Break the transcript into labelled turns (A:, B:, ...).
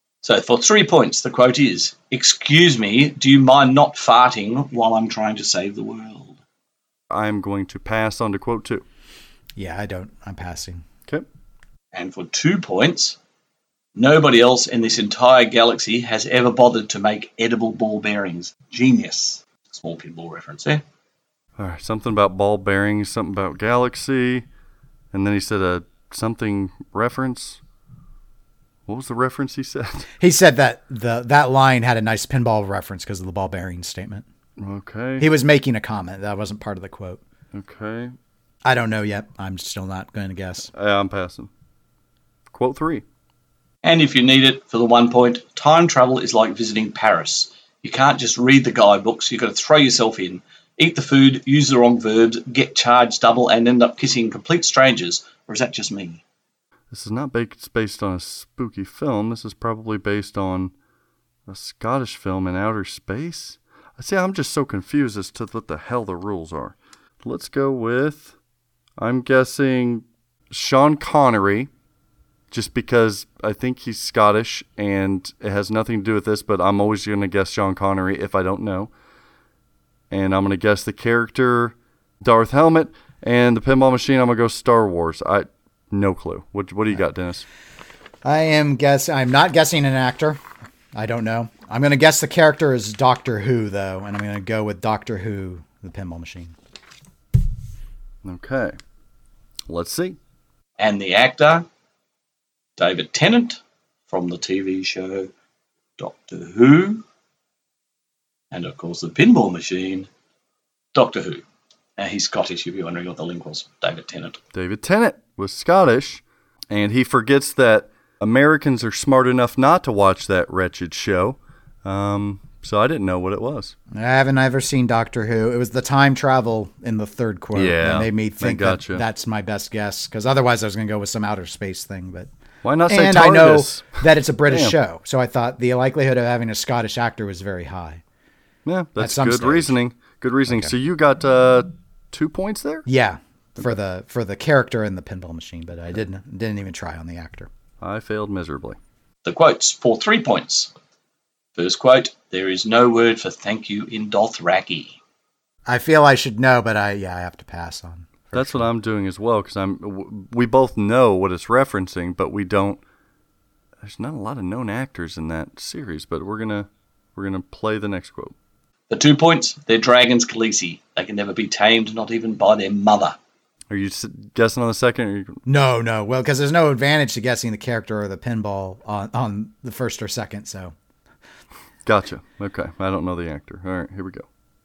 A: So for three points, the quote is Excuse me, do you mind not farting while I'm trying to save the world?
B: I'm going to pass on to quote two.
C: Yeah, I don't. I'm passing.
B: Okay.
A: And for two points, nobody else in this entire galaxy has ever bothered to make edible ball bearings. Genius. Small pinball reference there.
B: All right, something about ball bearings, something about galaxy, and then he said a something reference. What was the reference he said?
C: He said that the that line had a nice pinball reference because of the ball bearing statement.
B: Okay.
C: He was making a comment that wasn't part of the quote.
B: okay.
C: I don't know yet. I'm still not going to guess.
B: Yeah, I'm passing. Quote three.
A: And if you need it for the one point, time travel is like visiting Paris. You can't just read the guidebooks, you've got to throw yourself in, eat the food, use the wrong verbs, get charged double, and end up kissing complete strangers. Or is that just me?
B: This is not based on a spooky film. This is probably based on a Scottish film in outer space. I see. I'm just so confused as to what the hell the rules are. Let's go with. I'm guessing Sean Connery, just because I think he's Scottish and it has nothing to do with this. But I'm always going to guess Sean Connery if I don't know. And I'm going to guess the character Darth Helmet and the pinball machine. I'm going to go Star Wars. I no clue. What what do you got, Dennis?
C: I am guess. I'm not guessing an actor. I don't know. I'm going to guess the character is Doctor Who though, and I'm going to go with Doctor Who, the pinball machine.
B: Okay. Let's see.
A: And the actor, David Tennant, from the TV show Doctor Who. And of course, the pinball machine, Doctor Who. Now, he's Scottish, if you're wondering what the link was. David Tennant.
B: David Tennant was Scottish, and he forgets that Americans are smart enough not to watch that wretched show. Um, so I didn't know what it was.
C: I haven't ever seen Doctor Who. It was the time travel in the third quote
B: Yeah,
C: that made me think
B: gotcha.
C: that that's my best guess. Because otherwise, I was going to go with some outer space thing. But
B: Why not say
C: and I know that it's a British
B: Damn.
C: show, so I thought the likelihood of having a Scottish actor was very high.
B: Yeah, that's
C: some
B: good
C: stage.
B: reasoning. Good reasoning. So you got uh, two points there.
C: Yeah, for the for the character in the pinball machine, but I didn't didn't even try on the actor.
B: I failed miserably.
A: The quotes for three points. First quote There is no word for thank you in Dothraki.
C: I feel I should know, but I yeah I have to pass on.
B: That's what I'm doing as well because I'm. We both know what it's referencing, but we don't. There's not a lot of known actors in that series, but we're gonna we're gonna play the next quote.
A: The two points They're dragons, Khaleesi. They can never be tamed, not even by their mother.
B: Are you s- guessing on the second? Or you,
C: No, no, well, because there's no advantage to guessing the character or the pinball on on the first or second. So
B: gotcha. Okay, I don't know the actor. All right, here we go.